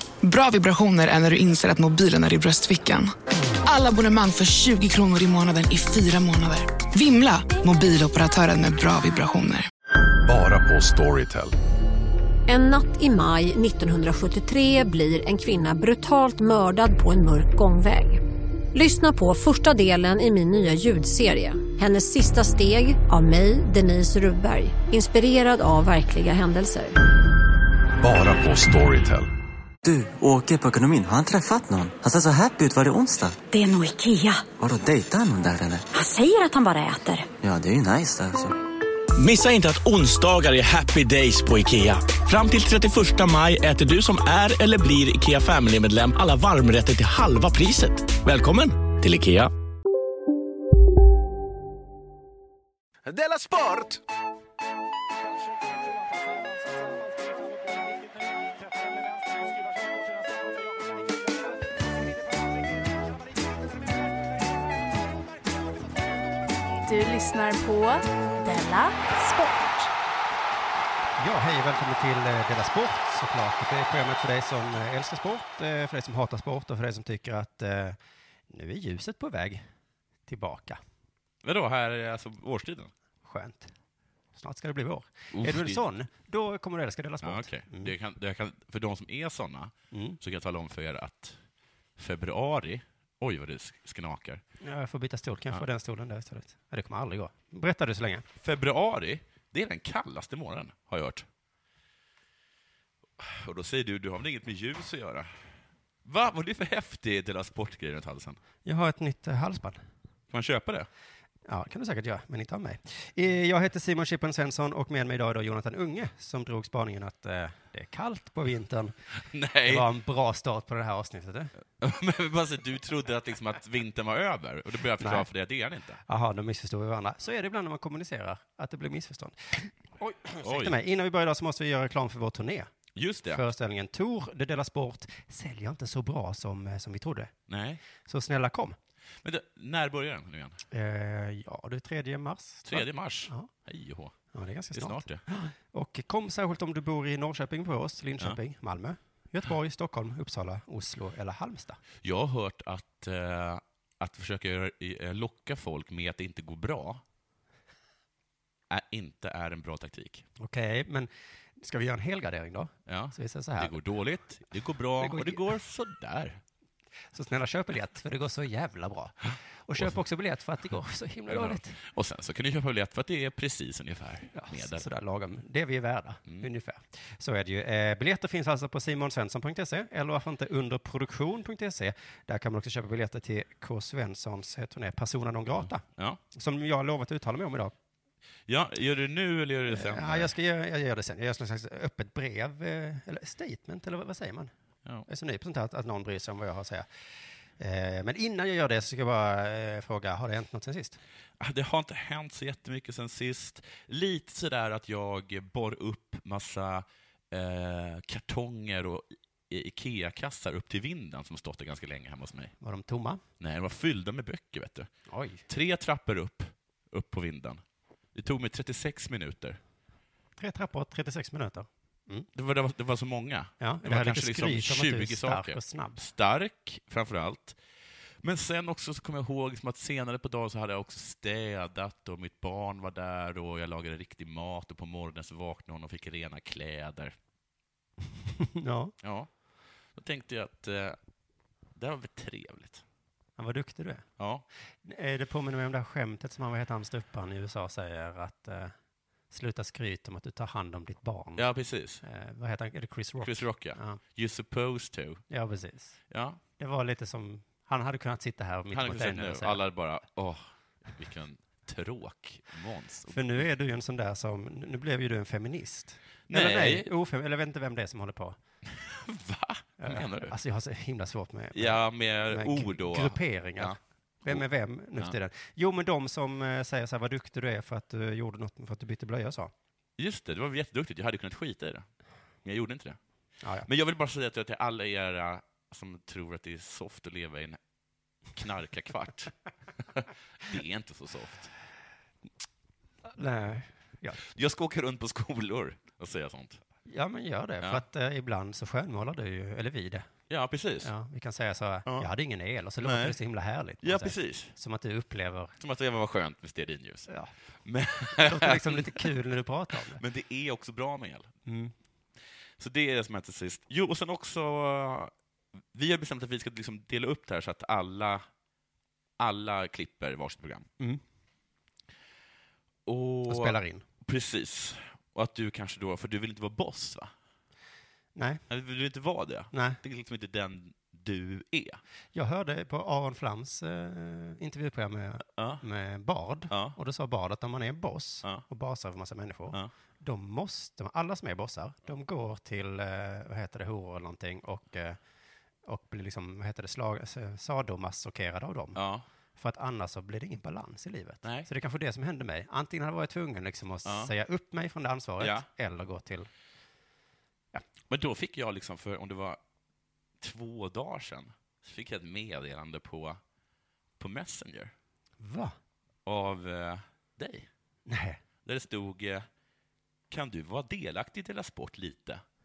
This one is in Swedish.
Bra vibrationer är när du inser att mobilen är i bröstfickan. Alla abonnemang för 20 kronor i månaden i fyra månader. Vimla! Mobiloperatören med bra vibrationer. Bara på Storytel. En natt i maj 1973 blir en kvinna brutalt mördad på en mörk gångväg. Lyssna på första delen i min nya ljudserie. Hennes sista steg av mig, Denise Rubberg. Inspirerad av verkliga händelser. Bara på Storytel. Du, åker på ekonomin, har han träffat någon? Han ser så happy ut. Var det onsdag? Det är nog Ikea. Har du dejtar han någon där eller? Han säger att han bara äter. Ja, det är ju nice där alltså. Missa inte att onsdagar är happy days på IKEA. Fram till 31 maj äter du som är eller blir IKEA Family-medlem alla varmrätter till halva priset. Välkommen till IKEA. Della Sport! Du lyssnar på Della Sport. Ja, hej och välkommen till eh, Della Sport såklart. Det är programmet för dig som eh, älskar sport, eh, för dig som hatar sport och för dig som tycker att eh, nu är ljuset på väg tillbaka. Vadå, här är alltså årstiden? Skönt. Snart ska det bli vår. Uff, är du en det- sån, då kommer du älska Della Sport. Ja, okej. det kan, det kan, för de som är sådana, Mm. så kan jag tala om för er att februari, oj vad det sk- sknakar. Ja, jag får byta stol, kan jag Ja. få den stolen där istället? Ja, det kommer aldrig gå. Berätta du så länge. Februari, det är den kallaste månaden, har jag hört. Och då säger du, du har väl inget med ljus att göra? Va? Vad är det för häftig Dela Sport-grej runt halsen? Kan Jag har ett nytt eh, halsband. man köpa det? Ja, det kan du säkert göra, men inte av mig. Eh, Jag heter Simon Chippen Svensson och med mig idag är då Jonathan Unge som drog spaningen att eh, det är kallt på vintern. Nej. Det var en bra start på det här avsnittet. eh? Men bara så att du trodde att, liksom, att vintern var över, och då började jag förklara Nej. för dig att det är den inte. Jaha, då missförstod vi varandra. Så är det ibland när man kommunicerar, att det blir missförstånd. Oj, ursäkta Oj. mig. Innan vi börjar idag så måste vi göra reklam för vår turné. Just det. Föreställningen Tour de Della Sport säljer inte så bra som, eh, som vi trodde. Nej. Så snälla kom. Men du, när börjar den nu igen? Eh, ja, det är 3 mars. va? 3 mars? Ja. Hej och hå. Ja, det är ganska Det är snart. snart det. Och kom särskilt om du bor i Norrköping, Borås, Linköping, Malmö, Göteborg, Stockholm, Uppsala, Oslo eller Halmstad. Jag har hört att, eh, att försöka göra- i- eh, locka folk med att det inte går bra är, inte är en bra taktik. Okej, men ska vi göra en helgardering då? Ja. Så vi säger så Det här. går dåligt, det går bra Det går och det ge- går sådär. Så snälla köp biljett, för det går så jävla bra. Och köp också biljett för att det går så himla Ja. dåligt. Och sen så kan du köpa biljett för att det är precis ungefär Ja, så- medel. Mm. sådär lagom. Det vi är värda, ungefär. Så är det ju. Eh, biljetter finns alltså på simonsvensson.se eller varför inte underproduktion.se. Där kan man också köpa biljetter till K. Svenssons eh, turné Persona non grata, Ja. som jag har lovat att uttala mig om idag. ja, gör du det nu eller gör du det sen? Ja, jag ska göra jag gör det sen. Jag gör ett slags öppet brev, eh, eller statement, eller vad- vad säger man? Ja. Jag är så ny på sånt här, att, att någon bryr sig om vad jag har att säga. Eh, Men innan jag gör det så ska jag bara eh, fråga, har det hänt något sen sist? Ah, Det har inte hänt så jättemycket sen sist. Lite sådär att jag bar upp massa eh, kartonger och i- IKEA-kassar upp till vinden som stått där ganska länge hemma hos mig. Var de tomma? Nej, de var fyllda med böcker, vet du. Oj. Tre trappor upp, upp på vinden. Det tog mig 36 minuter. Tre trappor, 36 minuter. Det var, det var, det var så många. Ja, det det här var är lite kanske liksom skryt om att du är 20 stark saker. och snabb. Stark, framför allt. Men sen också så kommer jag ihåg liksom att senare på dagen så hade jag också städat och mitt barn var där och jag lagade riktig mat och på morgonen så vaknade hon och fick rena kläder. ja, Ja, då tänkte jag att eh, det här var väl trevligt. han var duktig du är. Ja, Eh, Det påminner mig om det här skämtet som han, vad heter han, ståupparen i USA säger att eh, sluta skryta om att du tar hand om ditt barn. ja precis. Eh, vad heter han? Är det Chris Rock? Chris Rock, ja. Ja. You supposed to. ja, precis. Ja, Det var lite som, han hade kunnat sitta här mitt han hade mot dig sagt nu nu, och säga. alla hade bara åh, vilken tråk Måns. För nu är du ju en sån där som, nu blev ju du en feminist. Nej. Eller nej, ofem, eller jag vet inte vem det är som håller på. Va? Vad menar du? Alltså jag har så himla svårt med, med, Ja, med med ord och... grupperingar. Ja. Vem är vem nu för Ja. tiden? Jo, men de som eh, säger så här, vad duktig du är för att du gjorde något, för att du bytte blöja så. Just det, det var jätteduktigt. Jag hade kunnat skita i det. Men jag gjorde inte det. Ja, ja. Men jag vill bara säga till till alla er eh, som tror att det är soft att leva i en knarkarkvart. det är inte så soft. Nej. Ja. Jag ska åka runt på skolor och säga sånt. Ja, men gör det. Ja. För att eh, ibland så skönmålar du ju, eller vi det. Ja, precis. Ja, Ja, vi kan säga så här, Ja. jag hade ingen el, och så låter Nej. det så himla härligt. på något sätt. precis. Som att du upplever, Som att det var skönt med stearinljus. Ja. Men, det låter liksom lite kul när du pratar om det. men det är också bra med el. Mm. Så det är det som hände till sist. Jo, och sen också, vi har bestämt att vi ska liksom dela upp det här så att alla, alla klipper varsitt program. Mm. Och, Och spelar in. Precis. Och att du kanske då, för du vill inte vara boss va? Nej, Eller Du vill inte vara det. nej. Det är liksom inte den du är. Jag hörde på Aron Flams eh, intervjuprogram med, Ja. med Bard, Ja. och då sa Bard att när man är boss Ja. och basar över massa människor, Ja. då måste man, alla som är bossar, de går till, eh, vad heter det, horor eller någonting och, eh, och blir liksom, vad heter det, slag, sadomassokerade av dem. Ja. För att annars så blir det ingen balans i livet. Nej. Så det är kanske det som hände mig. Antingen hade jag varit tvungen liksom att Ja. säga upp mig från det ansvaret Ja. eller gå till... Men då fick jag liksom för, om det var två dagar sedan, så fick jag ett meddelande på, på Messenger Va? av eh, dig. Nej. Där det stod eh, ”Kan du vara delaktig i Dela Sport lite,